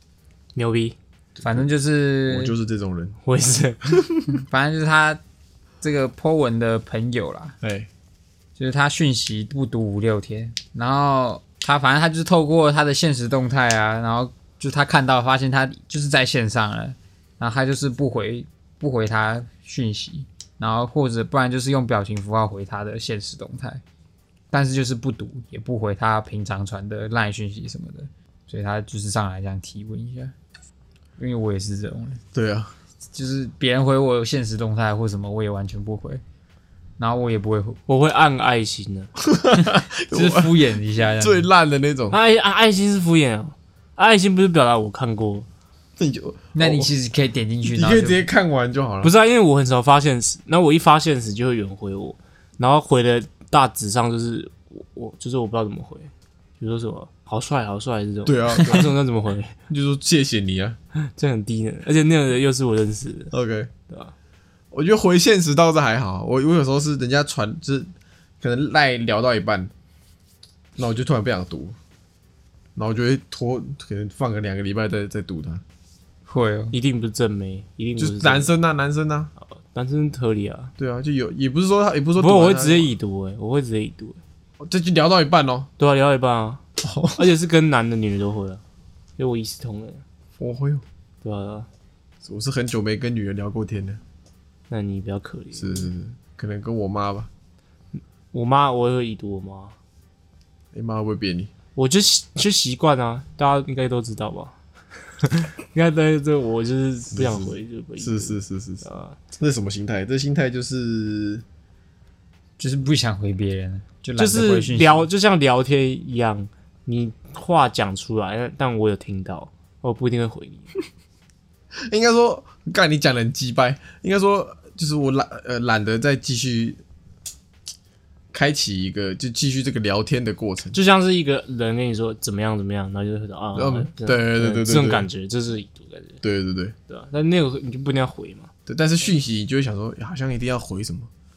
牛逼，”。反正就是，我就是这种人。我也是。 反正就是他这个 po 文的朋友啦，哎，就是他讯息不读五六天，然后他反正他就是透过他的现实动态啊，然后就他看到发现他就是在线上了，然后他就是不回不回他讯息，然后或者不然就是用表情符号回他的现实动态，但是就是不读也不回他平常传的烂讯息什么的，所以他就是上来这样提问一下，因为我也是这种人。对啊，就是别人回我现实动态或什么，我也完全不回，然后我也不会回，我会按爱心啊的、 就是敷衍一下这样子。最烂的那种。 爱啊爱心是敷衍、哦，爱心不是表达我看过，那你就那你其实可以点进去，你然可后以就直接看完就好了。不是啊，因为我很少发现时，那我一发现时就会有人回我，然后回的大致上就是我我就是我不知道怎么回，比如说什么好帅好帅这种，对 啊，啊，这种要怎么回？就说谢谢你啊。这很低能，而且那个人又是我认识的， OK，对啊我觉得回现实倒是还好，我我有时候是人家传，就是可能赖聊到一半，那我就突然不想读，然后我就会拖，可能放个两个礼拜再再读它。会哦。一定不是正妹，一定不就是是正妹男生啊，男生啊，男生特例啊，对啊，就有也不是说他，也不啊是说不过读我会完它直接已读诶、我会直接已读、欸，这就聊到一半哦。对啊，聊到一半啊，而且是跟男的女的都会啊，因为我一视同仁，我会，对啊对啊，我是很久没跟女人聊过天了，那你比较可怜。是是是，可能跟我妈吧。我妈我也会已读我妈，你妈会不会扁你？我就习就习惯啊，大家应该都知道 吧？应该对这我就是不想回就不已读是是是是是，啊，这是什么心态？这心态就是就是不想回别人，就就懒得是回讯息聊就像聊天一样，你话讲出来，但但我有听到，我不一定会回你。应该说，干你讲的很鸡掰。应该说，就是我懒呃懒得再继续开启一个，就继续这个聊天的过程。就像是一个人跟你说怎么样怎么样，然后就会说啊，嗯这对对对对对这种感觉，这是已读感觉，对对对对吧？但那个你就不一定要回嘛，对，但是讯息你就会想说，哎好像一定要回什么，